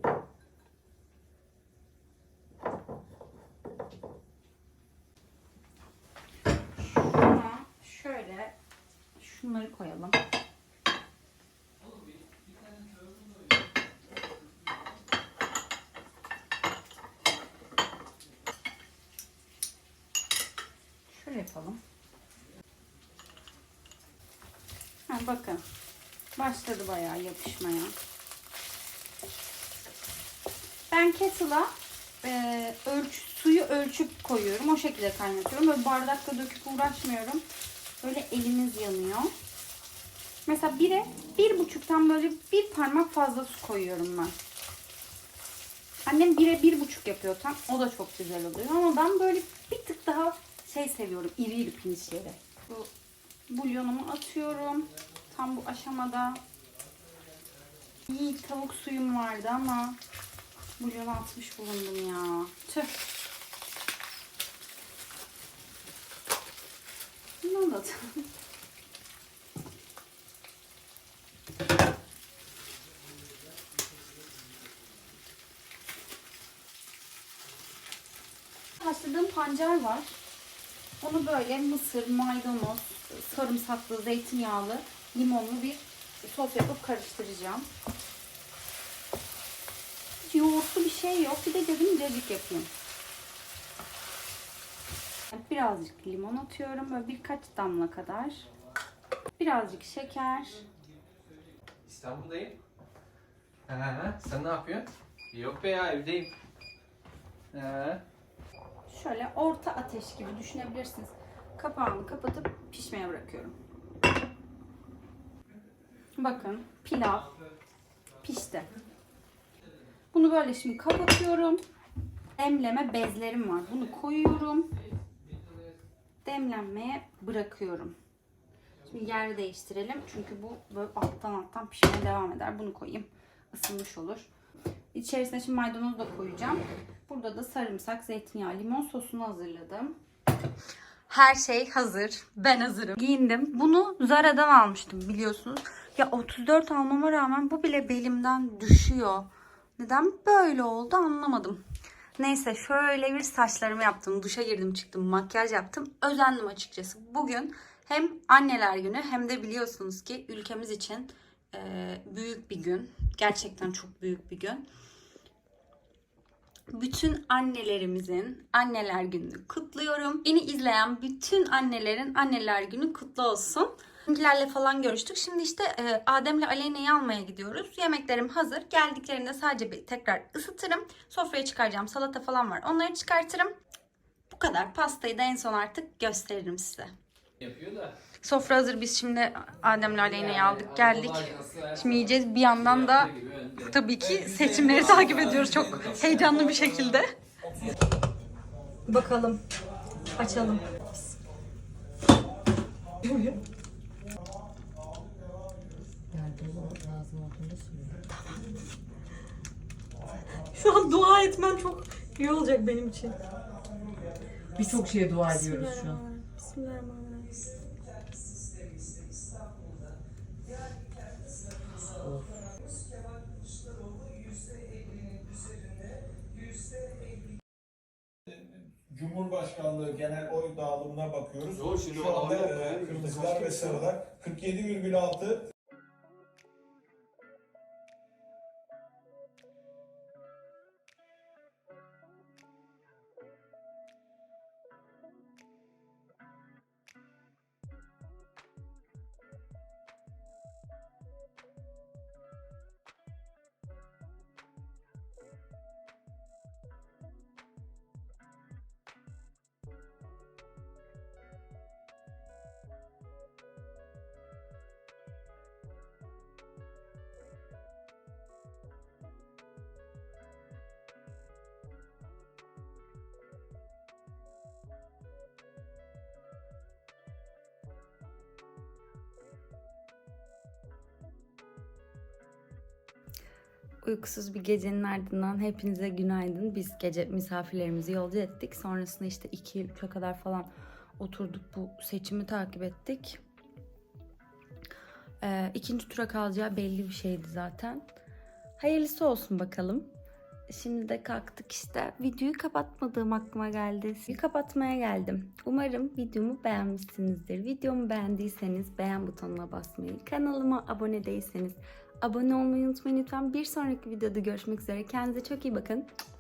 Şuna şöyle şunları koyalım. Şöyle yapalım. Bakın. Başladı bayağı yapışmaya. Ben kettle'a e, ölç, suyu ölçüp koyuyorum. O şekilde kaynatıyorum. Böyle bardakta döküp uğraşmıyorum. Böyle elimiz yanıyor. Mesela bire bir buçuktan böyle bir parmak fazla su koyuyorum ben. Annem bire bir buçuk yapıyor tam. O da çok güzel oluyor. Ama ben böyle bir tık daha şey seviyorum. iri iri pirinçleri. Bu bulyonumu atıyorum. Tam bu aşamada. İyi tavuk suyum vardı ama bulyonu atmış bulundum ya. Tüh. Ne oldu? Haşladığım pancar var. Onu böyle mısır, maydanoz, sarımsaklı, zeytinyağlı, limonlu bir sos yapıp karıştıracağım. Hiç yoğurtlu bir şey yok. Bir de dedim cacık yapayım. Birazcık limon atıyorum. Böyle birkaç damla kadar. Birazcık şeker. İstanbul'dayım. He, sen ne yapıyorsun? Yok be ya evdeyim. He. Şöyle orta ateş gibi düşünebilirsiniz. Kapağını kapatıp pişmeye bırakıyorum. Bakın pilav pişti. Bunu böyle şimdi kapatıyorum. Demleme bezlerim var. Bunu koyuyorum. Demlenmeye bırakıyorum. Şimdi yer değiştirelim. Çünkü bu böyle alttan alttan pişmeye devam eder. Bunu koyayım. Isınmış olur. İçerisine şimdi maydanoz da koyacağım. Burada da sarımsak, zeytinyağı, limon sosunu hazırladım. Her şey hazır. Ben hazırım. Giyindim. Bunu Zara'dan almıştım biliyorsunuz. Ya 34 almama rağmen bu bile belimden düşüyor. Neden böyle oldu anlamadım. Neyse şöyle bir saçlarımı yaptım. Duşa girdim çıktım. Makyaj yaptım. Özendim açıkçası. Bugün hem anneler günü hem de biliyorsunuz ki ülkemiz için e, büyük bir gün. Gerçekten çok büyük bir gün. Bütün annelerimizin anneler gününü kutluyorum. Beni izleyen bütün annelerin anneler günü kutlu olsun. Bizimkilerle falan görüştük. Şimdi işte e, Adem'le Aleyna'yı almaya gidiyoruz. Yemeklerim hazır. Geldiklerinde sadece bir tekrar ısıtırım. Sofraya çıkaracağım. Salata falan var. Onları çıkartırım. Bu kadar. Pastayı da en son artık gösteririm size. Yapıyor da. Sofra hazır. Biz şimdi Adem'le Aleyna'yı aldık geldik. Şimdi yiyeceğiz. Bir yandan da tabii ki seçimleri takip ediyoruz çok heyecanlı bir şekilde. Bakalım. Açalım. Şu an dua etmen çok iyi olacak benim için. Birçok şeye dua ediyoruz şu an. Bismillahirrahmanirrahim. Cumhurbaşkanlığı genel oy dağılımına bakıyoruz. Yo, şimdi Şu anda e, kırmızılar ve sarılar 47,6 Uykusuz bir gecenin ardından hepinize günaydın. Biz gece misafirlerimizi yolcu ettik. Sonrasında işte 2-3'e kadar falan oturduk bu seçimi takip ettik. Ee, ikinci tura kalacağı belli bir şeydi zaten. Hayırlısı olsun bakalım. Şimdi de kalktık işte. Videoyu kapatmadığım aklıma geldi. Videoyu kapatmaya geldim. Umarım videomu beğenmişsinizdir. Videomu beğendiyseniz beğen butonuna basmayı, kanalıma abone değilseniz abone olmayı unutmayın lütfen. Bir sonraki videoda görüşmek üzere. Kendinize çok iyi bakın.